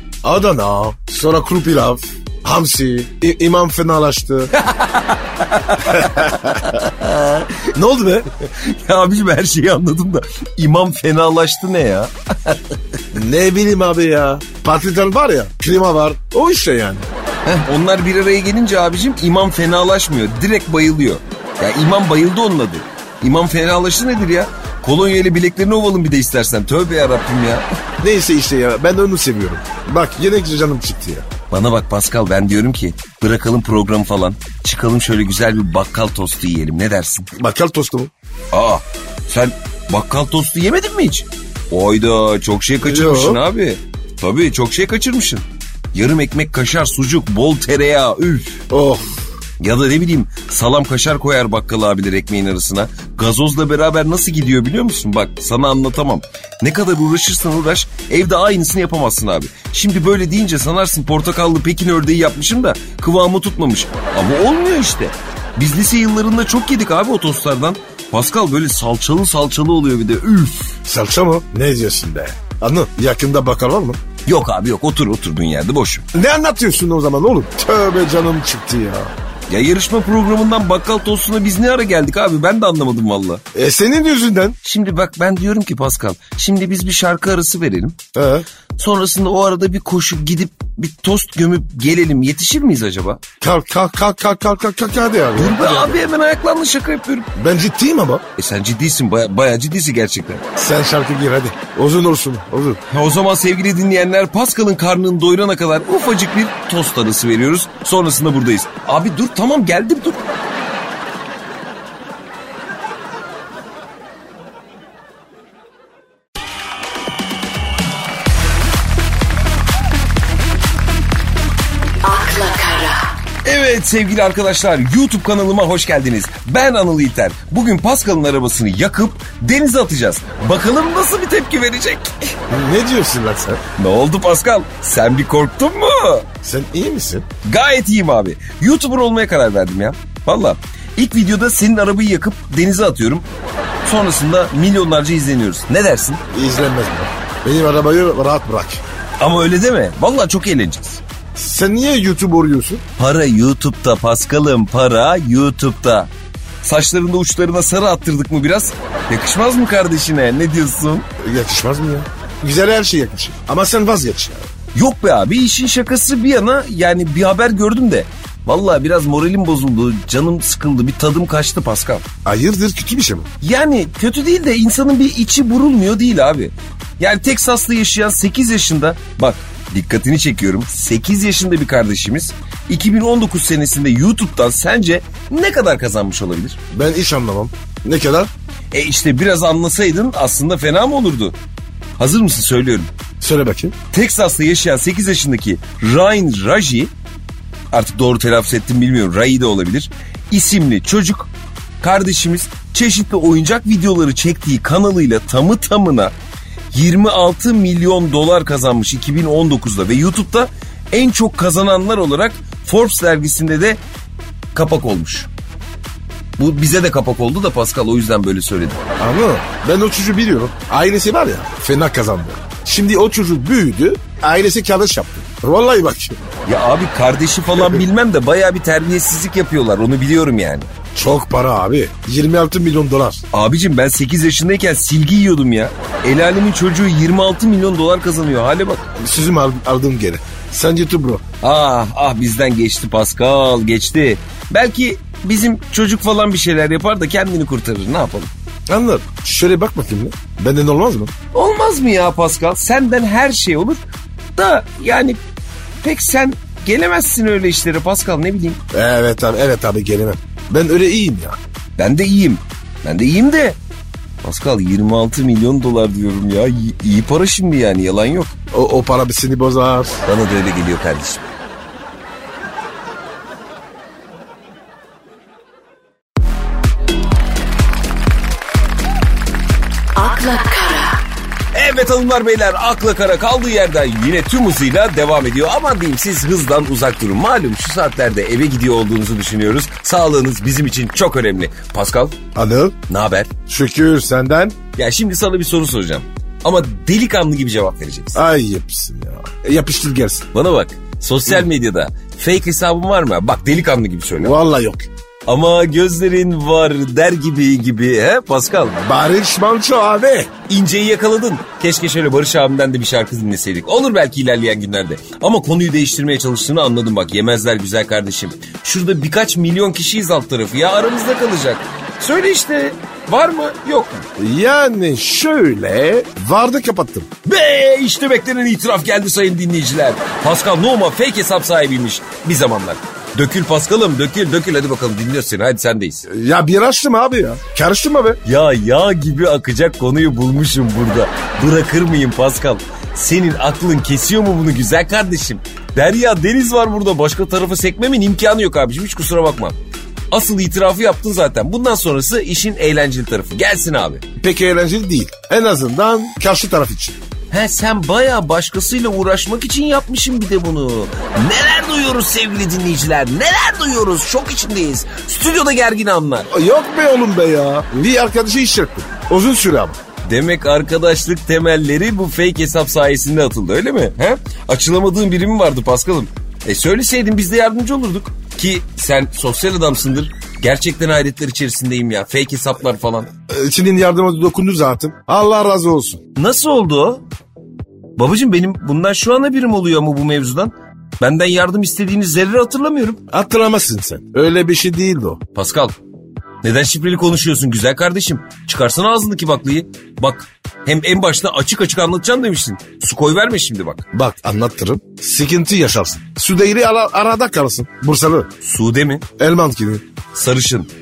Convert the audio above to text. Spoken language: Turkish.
Adana, sonra kuru pilav, hamsi, i- imam fenalaştı. ne oldu be? Ya abicim her şeyi anladım da imam fenalaştı ne ya? Ne bileyim abi ya. Patlıcan var ya, klima var. O işte yani. Heh, onlar bir araya gelince abicim imam fenalaşmıyor. Direkt bayılıyor. Ya imam bayıldı onun adı. İmam fenalaştı nedir ya? Kolonyayla bileklerini ovalım bir de istersen. Tövbe yarabbim ya. Neyse işte ya ben onu seviyorum. Bak yine canım çıktı ya. Bana bak Pascal ben diyorum ki bırakalım programı falan. Çıkalım şöyle güzel bir bakkal tostu yiyelim ne dersin? Bakkal tostu mu? Aa sen bakkal tostu yemedin mi hiç? Oyda çok şey kaçırmışsın Yok. abi. Tabii çok şey kaçırmışsın. Yarım ekmek kaşar sucuk bol tereyağı üf. Oh Ya da ne bileyim salam kaşar koyar bakkal abiler ekmeğin arasına. Gazozla beraber nasıl gidiyor biliyor musun? Bak sana anlatamam. Ne kadar uğraşırsan uğraş evde aynısını yapamazsın abi. Şimdi böyle deyince sanarsın portakallı pekin ördeği yapmışım da kıvamı tutmamış. Ama olmuyor işte. Biz lise yıllarında çok yedik abi o tostlardan. Pascal böyle salçalı salçalı oluyor bir de üf. salça mı? Ne diyorsun be? Anı yakında bakkal var mı? Yok abi yok otur oturduğun yerde boş. ver. Ne anlatıyorsun o zaman oğlum? Tövbe canım çıktı ya. Ya yarışma programından bakkal tostuna biz ne ara geldik abi ben de anlamadım valla. E senin yüzünden. Şimdi bak ben diyorum ki Pascal, şimdi biz bir şarkı arası verelim. He. Sonrasında o arada bir koşup gidip bir tost gömüp gelelim yetişir miyiz acaba? Kalk kalk kalk kalk kalk kalk kalk hadi abi. Dur be abi hemen ayaklandı şaka yapıyorum. Ben ciddiyim ama. E sen ciddisin baya, bayağı ciddisin gerçekten. Sen şarkı gir hadi. Uzun olsun uzun. Ha, o zaman sevgili dinleyenler Pascal'ın karnını doyurana kadar ufacık bir tost arası veriyoruz. Sonrasında buradayız. Abi dur tamam geldim dur. akla kara, Evet sevgili arkadaşlar YouTube kanalıma hoş geldiniz. Ben Anıl İlter. Bugün Pascal'ın arabasını yakıp denize atacağız. Bakalım nasıl bir tepki verecek? Ne diyorsun lan sen? ne oldu Pascal? Sen bir korktun mu? Sen iyi misin? Gayet iyiyim abi. YouTuber olmaya karar verdim ya. Valla. İlk videoda senin arabayı yakıp denize atıyorum. Sonrasında milyonlarca izleniyoruz. Ne dersin? İzlenmez mi? Benim arabayı rahat bırak. Ama öyle deme. Valla çok eğleneceğiz. Sen niye YouTube oruyorsun? Para YouTube'da Paskal'ım para YouTube'da. Saçlarında uçlarına sarı attırdık mı biraz? Yakışmaz mı kardeşine? Ne diyorsun? Yakışmaz mı ya? Güzel her şey yakışır. Ama sen vazgeç ya. Yok be abi işin şakası bir yana yani bir haber gördüm de. Valla biraz moralim bozuldu, canım sıkıldı, bir tadım kaçtı Paskal. Hayırdır kötü bir şey mi? Yani kötü değil de insanın bir içi burulmuyor değil abi. Yani Teksas'ta yaşayan 8 yaşında bak dikkatini çekiyorum 8 yaşında bir kardeşimiz 2019 senesinde YouTube'dan sence ne kadar kazanmış olabilir? Ben hiç anlamam. Ne kadar? E işte biraz anlasaydın aslında fena mı olurdu? Hazır mısın söylüyorum. Söyle bakayım. Teksas'ta yaşayan 8 yaşındaki Ryan Raji artık doğru telaffuz ettim bilmiyorum Ray de olabilir isimli çocuk kardeşimiz çeşitli oyuncak videoları çektiği kanalıyla tamı tamına 26 milyon dolar kazanmış 2019'da ve YouTube'da en çok kazananlar olarak Forbes dergisinde de kapak olmuş. Bu bize de kapak oldu da Pascal o yüzden böyle söyledim. Ama ben o çocuğu biliyorum. Ailesi var ya fena kazandı. Şimdi o çocuk büyüdü. Ailesi yanlış yaptı. Vallahi bak Ya abi kardeşi falan bilmem de bayağı bir terbiyesizlik yapıyorlar onu biliyorum yani. çok para abi. 26 milyon dolar. Abicim ben 8 yaşındayken silgi yiyordum ya. El alemin çocuğu 26 milyon dolar kazanıyor hale bak. Sözüm al- aldım geri. Sen YouTube bro. Ah ah bizden geçti Pascal geçti. Belki bizim çocuk falan bir şeyler yapar da kendini kurtarır ne yapalım. Anlar. Şöyle bak bakayım. lan. Benden olmaz mı? Olmaz mı ya Pascal senden her şey olur da yani pek sen gelemezsin öyle işlere Pascal ne bileyim. Evet abi evet abi gelemem. Ben öyle iyiyim ya. Ben de iyiyim ben de iyiyim de. Pascal 26 milyon dolar diyorum ya İyi- iyi para şimdi yani yalan yok. O, o para seni bozar. Bana da öyle geliyor kardeşim. akla kara, Evet hanımlar beyler akla kara kaldığı yerden yine tüm hızıyla devam ediyor. Ama diyeyim siz hızdan uzak durun. Malum şu saatlerde eve gidiyor olduğunuzu düşünüyoruz. Sağlığınız bizim için çok önemli. Pascal Anıl ne haber? şükür senden Ya şimdi sana bir soru soracağım. Ama delikanlı gibi cevap vereceksin. ay yapışsın ya. E, Yapıştır gelsin. Bana bak sosyal medyada fake hesabın var mı? Bak delikanlı gibi söyle. Vallahi yok. Ama gözlerin var der gibi gibi he Pascal. Barış Manço abi. İnceyi yakaladın. Keşke şöyle Barış abimden de bir şarkı dinleseydik. Olur belki ilerleyen günlerde. Ama konuyu değiştirmeye çalıştığını anladım bak. Yemezler güzel kardeşim. Şurada birkaç milyon kişiyiz alt tarafı ya aramızda kalacak. Söyle işte var mı yok mu? Yani şöyle vardı kapattım. Be işte beklenen itiraf geldi sayın dinleyiciler. Pascal Numa fake hesap sahibiymiş bir zamanlar. Dökül Paskal'ım dökül dökül hadi bakalım dinliyoruz seni hadi sendeyiz. Ya bir açtım abi ya. Karıştırma be. Ya yağ gibi akacak konuyu bulmuşum burada. Bırakır mıyım Pascal? Senin aklın kesiyor mu bunu güzel kardeşim? Derya deniz var burada. Başka tarafa sekmemin imkanı yok abiciğim. Hiç kusura bakma. Asıl itirafı yaptın zaten. Bundan sonrası işin eğlenceli tarafı. Gelsin abi. Pek eğlenceli değil. En azından karşı taraf için. He sen baya başkasıyla uğraşmak için yapmışım bir de bunu. Neler duyuyoruz sevgili dinleyiciler? Neler duyuyoruz? Şok içindeyiz. Stüdyoda gergin anlar. Yok be oğlum be ya. Bir arkadaşı iş yaptım. Uzun süre ama. Demek arkadaşlık temelleri bu fake hesap sayesinde atıldı öyle mi? He? Açılamadığın biri mi vardı Paskal'ım? E söyleseydin biz de yardımcı olurduk. Ki sen sosyal adamsındır. Gerçekten hayretler içerisindeyim ya. Fake hesaplar falan. Ee, Senin yardımına dokundu zaten. Allah razı olsun. Nasıl oldu o? Babacım benim bundan şu an haberim oluyor mu bu mevzudan? Benden yardım istediğini zerre hatırlamıyorum. Hatırlamazsın sen. Öyle bir şey değildi o. Pascal neden şifreli konuşuyorsun güzel kardeşim? Çıkarsana ağzındaki baklıyı. Bak hem en başta açık açık anlatacağım demiştin. Su koy verme şimdi bak. Bak anlattırım. Sıkıntı yaşarsın. Südeyri ara, arada kalırsın. Bursalı. Sude mi? Elman gibi. Sarışın.